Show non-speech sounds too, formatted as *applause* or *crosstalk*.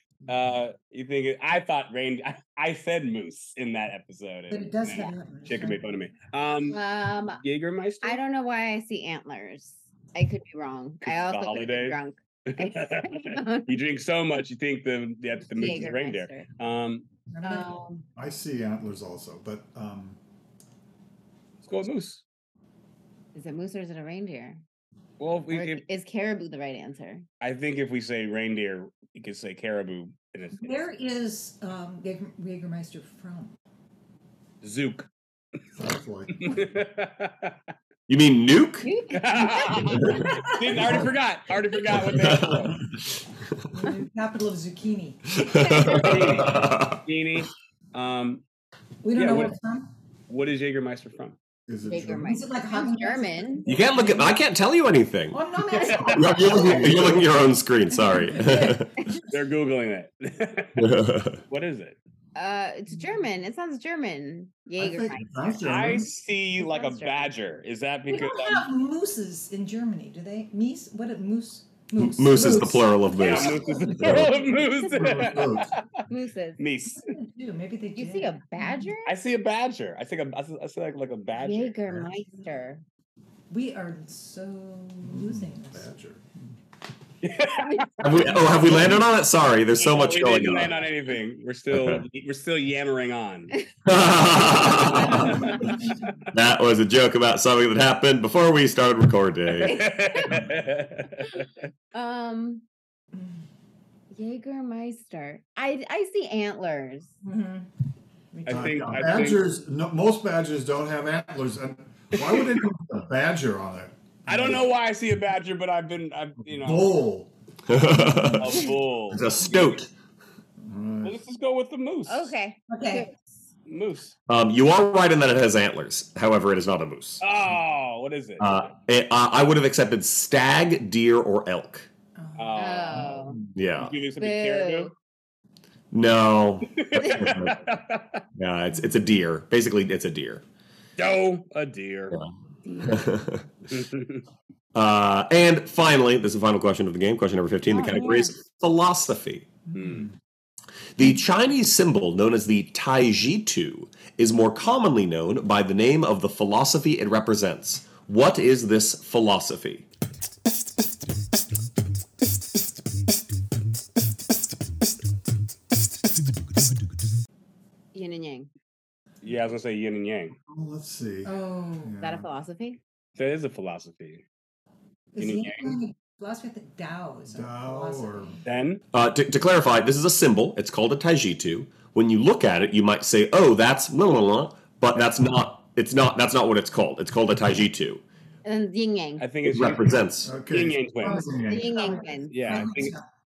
*laughs* uh, you think it, I thought rain? I, I said moose in that episode. but and- it does and have antlers. Jacob made right? *laughs* fun of me. Um, Um, Jägermeister. I don't know why I see antlers. I could be wrong. I It's the also could have holidays. been *laughs* drunk. *laughs* I- you drink so much, you think the the, the moose is a reindeer. Jägermeister. Um, Remember that? Um, I see antlers also, but um, let's go with moose. is it moose or is it a reindeer? Well, if we, Or if, is caribou the *laughs* right answer? I think if we say reindeer, you could say caribou. And it's, Where is um, Jäger- Jägermeister from? *laughs* Zook. *laughs* sounds like Didn't You mean nuke? I already forgot. I already forgot what that *laughs* *laughs* was. The capital of zucchini. Jeannie, um, We don't Yeah, know what- where it's from. what is Jägermeister from? is it Bigger German? Is mice. it like I'm Haagen-Dazs? German. you can't look at, I can't tell you anything. Oh, no, I'm *laughs* asking. You're, you're looking, you're looking at your own *laughs* screen, sorry. They're googling it. *laughs* what is it? Uh, it's German. It sounds German. I think it sounds Jägermeister. German. I *laughs* see like a Monster. badger. Is that We because don't have mooses in Germany, do they? Meese? What a moose? moose, is the plural of Yeah, *laughs* moose. moose is the plural of moose? Goat. Mooses. Meese. Maybe they do. Maybe they You did. see a badger? I see a badger. I think a, I see, I see like like a badger. Jägermeister. Mm, We are so losing this. Badger. Have we, oh, have we landed on it? Sorry, there's so No, much we going didn't on. land on anything. We're still we're still yammering *laughs* on. *laughs* that was a joke about something that happened before we started recording. *laughs* Um, Jägermeister. I I see antlers. Mm-hmm. I *laughs* think- I think- badgers. No, most badgers don't have antlers. And why would anyone put a badger on it? *laughs* I don't know why I see a badger, but I've been I've you know Bull. a it's bull. a stoat. Well, Alright. let's just go with the moose. Okay. Okay. moose. Um, you are right in that it has antlers. However, it is not a moose. Oh, what is it? Uh, it, uh, I would have accepted stag, deer, or elk. Oh. oh, Oh. Yeah. do this Boo. to be caribou. No. *laughs* *laughs* Yeah, it's it's a deer. Basically, it's a deer. *laughs* Doe, a deer. uh, and finally, this is the final question of the game. Question number fifteen. Oh, the category man. is philosophy. Hmm. The Chinese symbol known as the Taijitu is more commonly known by the name of the philosophy it represents. What is this philosophy? Yin and yang. Yeah, I was gonna say yin and yang. Well, let's see. Oh. Yeah. Is that a philosophy? That is a philosophy. Is Yin and he philosophy of the Tao? Is a Tao philosophy. or- Then Uh, to, to clarify, this is a symbol. It's called a Taijitu. When you look at it, you might say, "Oh, that's la la la," but that's not. It's not. That's not what it's called. It's called a Taijitu. And yin yang. I think It it's represents Okay. yin yang twins. The Fine. yin yang twins. Yeah, I think